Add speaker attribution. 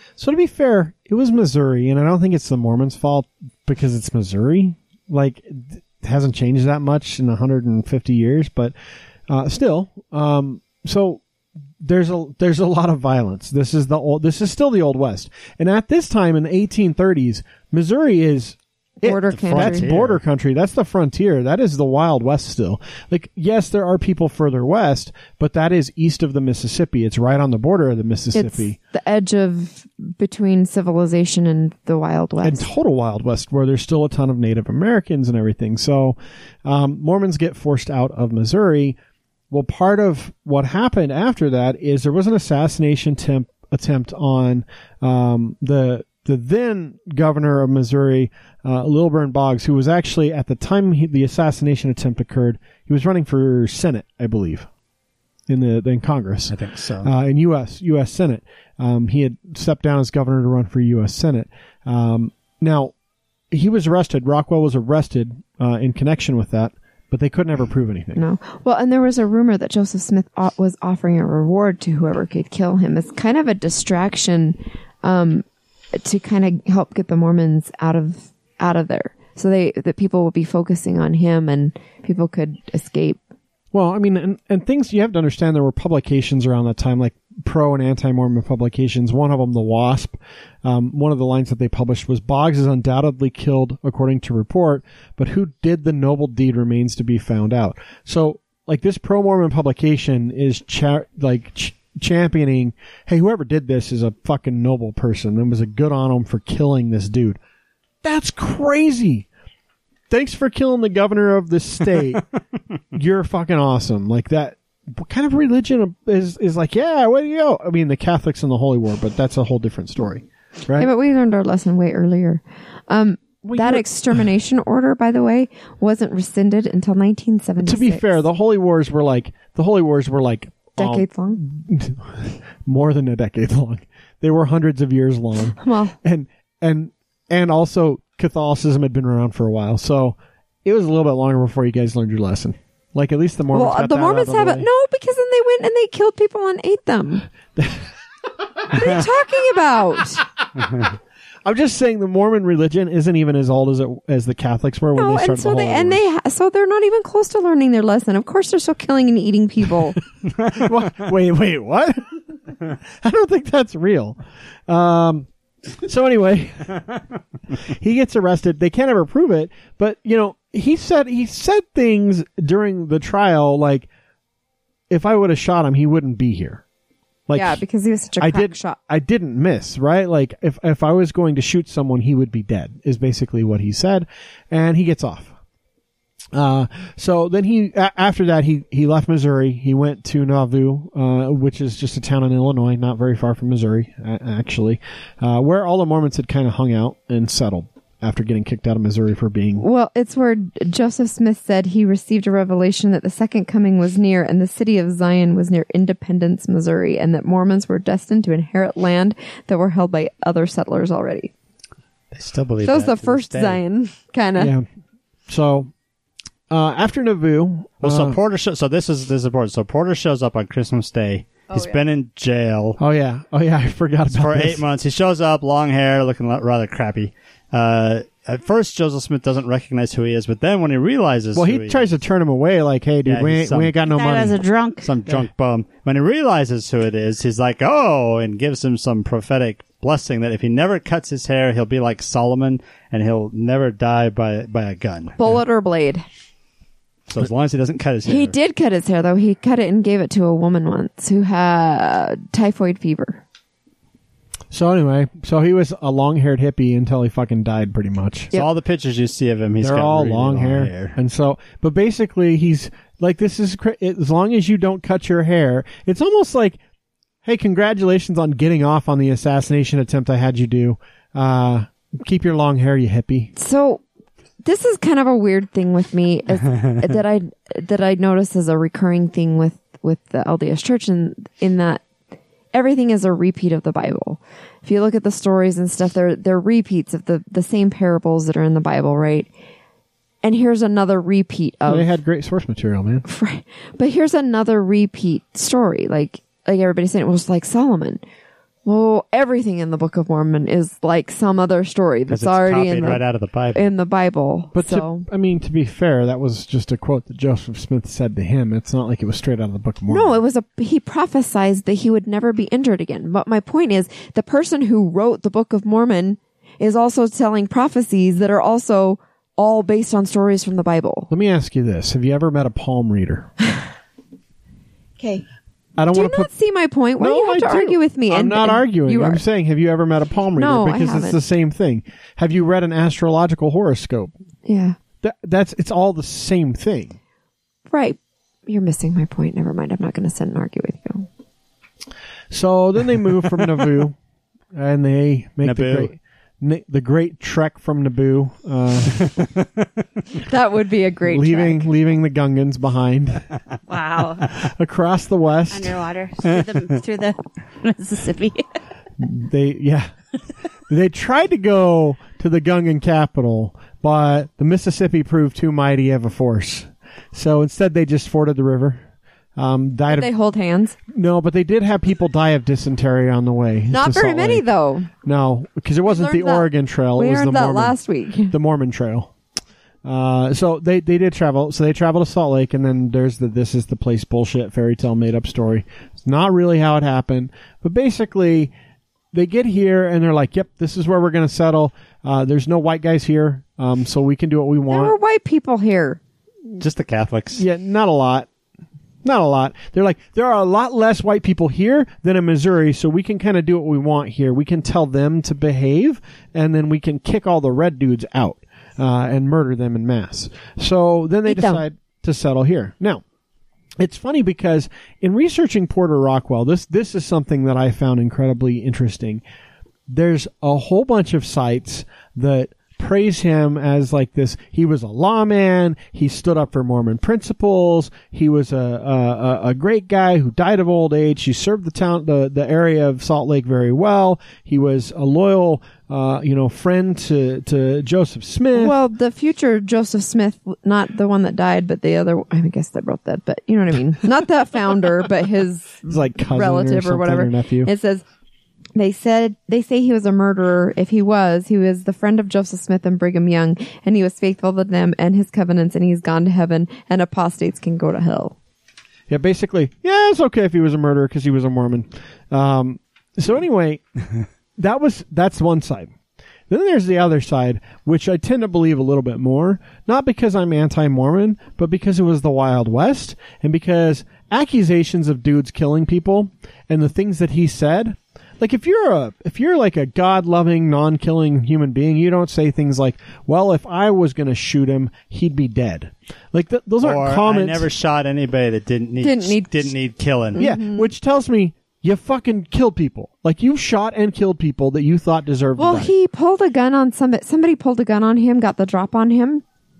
Speaker 1: so to be fair, it was Missouri, and I don't think it's the Mormons' fault because it's Missouri. Like, it hasn't changed that much in 150 years, but uh, still, um, so there's a there's a lot of violence. This is the old. This is still the old West, and at this time in the 1830s, Missouri is it.
Speaker 2: Border
Speaker 1: The
Speaker 2: country.
Speaker 1: That's border country. That's the frontier. That is the Wild West still. Like, yes, there are people further west, but that is east of the Mississippi. It's right on the border of the
Speaker 2: It's
Speaker 1: Mississippi.
Speaker 2: the edge of between civilization and the Wild West.
Speaker 1: and total Wild West, where there's still a ton of Native Americans and everything. So, um, Mormons get forced out of Missouri. Well, part of what happened after that is there was an assassination temp- attempt on um, the the then governor of Missouri, uh, Lilburn Boggs, who was actually at the time he, the assassination attempt occurred, he was running for Senate, I believe, in the in Congress
Speaker 3: I think so.
Speaker 1: uh, in U.S. U.S. Senate. Um, he had stepped down as governor to run for U.S. Senate. Um, now, he was arrested. Rockwell was arrested uh, in connection with that, but they couldn't ever prove anything.
Speaker 2: No. Well, and there was a rumor that Joseph Smith o- was offering a reward to whoever could kill him as kind of a distraction um, to kind of help get the Mormons out of out of there. So they that people would be focusing on him and people could escape.
Speaker 1: Well, I mean, and, and things you have to understand there were publications around that time, like pro and anti Mormon publications. One of them, The Wasp, um, one of the lines that they published was Boggs is undoubtedly killed, according to report, but who did the noble deed remains to be found out. So, like, this pro Mormon publication is cha- like ch- championing, hey, whoever did this is a fucking noble person and was a good on him for killing this dude. That's crazy thanks for killing the governor of the state. You're fucking awesome. Like that. What kind of religion is is like? Yeah, where do you go? I mean, the Catholics and the Holy War, but that's a whole different story, right?
Speaker 2: Yeah, but we learned our lesson way earlier. Um, that
Speaker 1: you're-
Speaker 2: extermination order, by the way, wasn't rescinded until 1976.
Speaker 1: to be fair, the Holy Wars were like the Holy Wars were like
Speaker 2: decades long.
Speaker 1: more than a decade long. They were hundreds of years long.
Speaker 2: Well,
Speaker 1: and and and also Catholicism had been around for a while, so it was a little bit longer before you guys learned your lesson. Like at least the Mormons.
Speaker 2: well,
Speaker 1: got
Speaker 2: the
Speaker 1: that
Speaker 2: Mormons
Speaker 1: out of
Speaker 2: have
Speaker 1: the
Speaker 2: it.
Speaker 1: way.
Speaker 2: No, because then they went and they killed people and ate them. what are you talking about?
Speaker 1: I'm just saying the Mormon religion isn't even as old as it as the Catholics were when
Speaker 2: No,
Speaker 1: they started
Speaker 2: and so
Speaker 1: the
Speaker 2: they
Speaker 1: whole
Speaker 2: and they ha- so they're not even close to learning their lesson. Of course, they're still killing and eating people.
Speaker 1: What? wait, wait, what? I don't think that's real. Um, so anyway, he gets arrested. They can't ever prove it, but you know, he said he said things during the trial like, if I would have shot him, he wouldn't be here. Like,
Speaker 2: yeah, because he was such a
Speaker 1: I
Speaker 2: crack
Speaker 1: did.
Speaker 2: shot.
Speaker 1: I didn't miss, right? Like if if I was going to shoot someone, he would be dead. Is basically what he said, and he gets off. Uh, so then he a- after that he he left Missouri. He went to Nauvoo, uh, which is just a town in Illinois, not very far from Missouri, a- actually, uh, where all the Mormons had kind of hung out and settled after getting kicked out of Missouri for being
Speaker 2: Well, it's where Joseph Smith said he received a revelation that the second coming was near and the city of Zion was near Independence, Missouri, and that Mormons were destined to inherit land that were held by other settlers already.
Speaker 3: They still believe
Speaker 2: So that was
Speaker 3: that
Speaker 2: the
Speaker 3: to this
Speaker 2: first
Speaker 3: day.
Speaker 2: Zion, kind of.
Speaker 1: yeah. So uh, after Nauvoo,
Speaker 3: Well, so
Speaker 1: uh,
Speaker 3: Porter. Sho- so this is this is important. So Porter shows up on Christmas Day. He's
Speaker 2: Oh, yeah.
Speaker 3: been in jail
Speaker 1: oh yeah, oh yeah, I forgot about
Speaker 3: for
Speaker 1: this.
Speaker 3: eight months. He shows up, long hair, looking li- rather crappy. Uh, at first, Joseph Smith doesn't recognize who he is, but then when he realizes,
Speaker 1: Well,
Speaker 3: who
Speaker 1: he tries to turn him away, like, "Hey, dude,
Speaker 3: Yeah,
Speaker 1: we,
Speaker 3: he's
Speaker 1: ain't,
Speaker 3: some-
Speaker 1: we ain't got no
Speaker 4: That
Speaker 1: money."
Speaker 4: was a drunk.
Speaker 3: some drunk bum. When he realizes who it is, he's like, "Oh!" and gives him some prophetic blessing that if he never cuts his hair, he'll be like Solomon and he'll never die by by a gun.
Speaker 2: Bullet or blade?
Speaker 3: So as long as he doesn't cut his hair,
Speaker 2: He did cut his hair, though. He cut it and gave it to a woman once who had typhoid fever.
Speaker 1: so anyway, so he was a long-haired hippie until he fucking died, pretty much.
Speaker 3: So all the pictures you see of him, he's
Speaker 1: They're
Speaker 3: got
Speaker 1: all
Speaker 3: really
Speaker 1: long, hair. and so, but basically, he's like, "This is cra- as long as you don't cut your hair." It's almost like, "Hey, congratulations on getting off on the assassination attempt I had you do. Uh, keep your long hair, you hippie."
Speaker 2: So this is kind of a weird thing with me is, that I that I notice as a recurring thing with with the LDS Church and in that everything is a repeat of the Bible. If you look at the stories and stuff, they're they're repeats of the the same parables that are in the Bible, right? And here's another repeat of
Speaker 1: They had great source material, man.
Speaker 2: Right. But here's another repeat story. Like like everybody said, it was like Solomon. Well, everything in the Book of Mormon is like some other story that's
Speaker 3: It's
Speaker 2: already
Speaker 3: already
Speaker 2: in the,
Speaker 3: right out of the Bible.
Speaker 2: in the Bible.
Speaker 1: But
Speaker 2: so
Speaker 1: to, I mean, to be fair, that was just a quote that Joseph Smith said to him. It's not like it was straight out of the Book of Mormon.
Speaker 2: no, it was a he prophesized that he would never be injured again. But my point is, the person who wrote the Book of Mormon is also telling prophecies that are also all based on stories from the Bible.
Speaker 1: Let me ask you this: Have you ever met a palm reader?
Speaker 4: Okay.
Speaker 1: I don't
Speaker 2: Do you
Speaker 1: want to
Speaker 2: not
Speaker 1: put.
Speaker 2: see my point? Why do you have
Speaker 1: I
Speaker 2: to
Speaker 1: do.
Speaker 2: argue with me?
Speaker 1: I'm
Speaker 2: And-
Speaker 1: not
Speaker 2: and
Speaker 1: arguing.
Speaker 2: You are.
Speaker 1: I'm saying, have you ever met a palm reader?
Speaker 2: No, I
Speaker 1: because it's the
Speaker 2: haven't.
Speaker 1: same thing. Have you read an astrological horoscope?
Speaker 2: yeah.
Speaker 1: That, that's it's all the same thing.
Speaker 2: Right. You're missing my point. Never mind. I'm not going to sit and argue with you.
Speaker 1: So then they move from Naboo, and they make
Speaker 3: Naboo.
Speaker 1: the great na- the great trek from Naboo, uh,
Speaker 2: That would be a great
Speaker 1: leaving leaving the Gungans behind
Speaker 4: Wow.
Speaker 1: across the west.
Speaker 4: Underwater through the, through the Mississippi.
Speaker 1: They yeah. they tried to go to the Gungan capital, but the Mississippi proved too mighty of a force. So instead, they just forded the river. Um, died
Speaker 2: They
Speaker 1: of,
Speaker 2: hold hands.
Speaker 1: no, but they did have people die of dysentery on the way.
Speaker 2: Not
Speaker 1: to
Speaker 2: very
Speaker 1: Salt
Speaker 2: many
Speaker 1: Lake.
Speaker 2: though.
Speaker 1: No, because it wasn't the
Speaker 2: learned that-
Speaker 1: Oregon Trail.
Speaker 2: we
Speaker 1: it was the
Speaker 2: learned that
Speaker 1: Mormon,
Speaker 2: last week.
Speaker 1: the Mormon Trail. Uh, so they, they did travel. So they traveled to Salt Lake, and then there's the this is the place bullshit fairy tale made up story. It's not really how it happened, but basically they get here and they're like, "Yep, this is where we're gonna settle." Uh, there's no white guys here, um, so we can do what we
Speaker 2: There were
Speaker 1: want.
Speaker 2: white people here.
Speaker 3: Just the Catholics.
Speaker 1: Yeah, not a lot. Not a lot. They're like, there are a lot less white people here than in Missouri, so we can kind of do what we want here. We can tell them to behave, and then we can kick all the red dudes out uh, and murder them in mass. So then they
Speaker 2: Eat them.
Speaker 1: decide to settle here. Now, it's funny because in researching Porter Rockwell, this this is something that I found incredibly interesting. There's a whole bunch of sites that praise him as like this. He was a lawman. He stood up for Mormon principles. He was a a, a- a great guy who died of old age. He served the town, the the area of Salt Lake very well. He was a loyal, uh, you know, friend to to Joseph Smith.
Speaker 2: Well, the future Joseph Smith, not the one that died, but the other. I guess that wrote that, but you know what I mean. Not the founder, but his
Speaker 1: He's like cousin
Speaker 2: relative or,
Speaker 1: something,
Speaker 2: whatever.
Speaker 1: or nephew.
Speaker 2: It says they said they say he was a murderer. If he was, he was the friend of Joseph Smith and Brigham Young, and he was faithful to them and his covenants, and he's gone to heaven, and apostates can go to hell.
Speaker 1: Yeah, basically, yeah, it's okay if he was a murderer because he was a Mormon. Um, so anyway, that was that's one side. Then there's the other side, which I tend to believe a little bit more, not because I'm anti-Mormon, but because it was the Wild West, and because accusations of dudes killing people and the things that he said. Like if you're a if you're like a god-loving, non-killing human being, you don't say things like, "Well, if I was going to shoot him, he'd be dead." Like th- those
Speaker 3: Or,
Speaker 1: aren't
Speaker 3: I
Speaker 1: comments.
Speaker 3: never shot anybody that didn't need
Speaker 2: Didn't need-
Speaker 3: didn't need killing.
Speaker 1: Yeah,
Speaker 2: Mm-hmm.
Speaker 1: which tells me you fucking kill people. Like you shot and killed people that you thought deserved.
Speaker 2: Well,
Speaker 1: to die.
Speaker 2: he pulled a gun on somebody. Somebody pulled a gun on him, got the drop on him,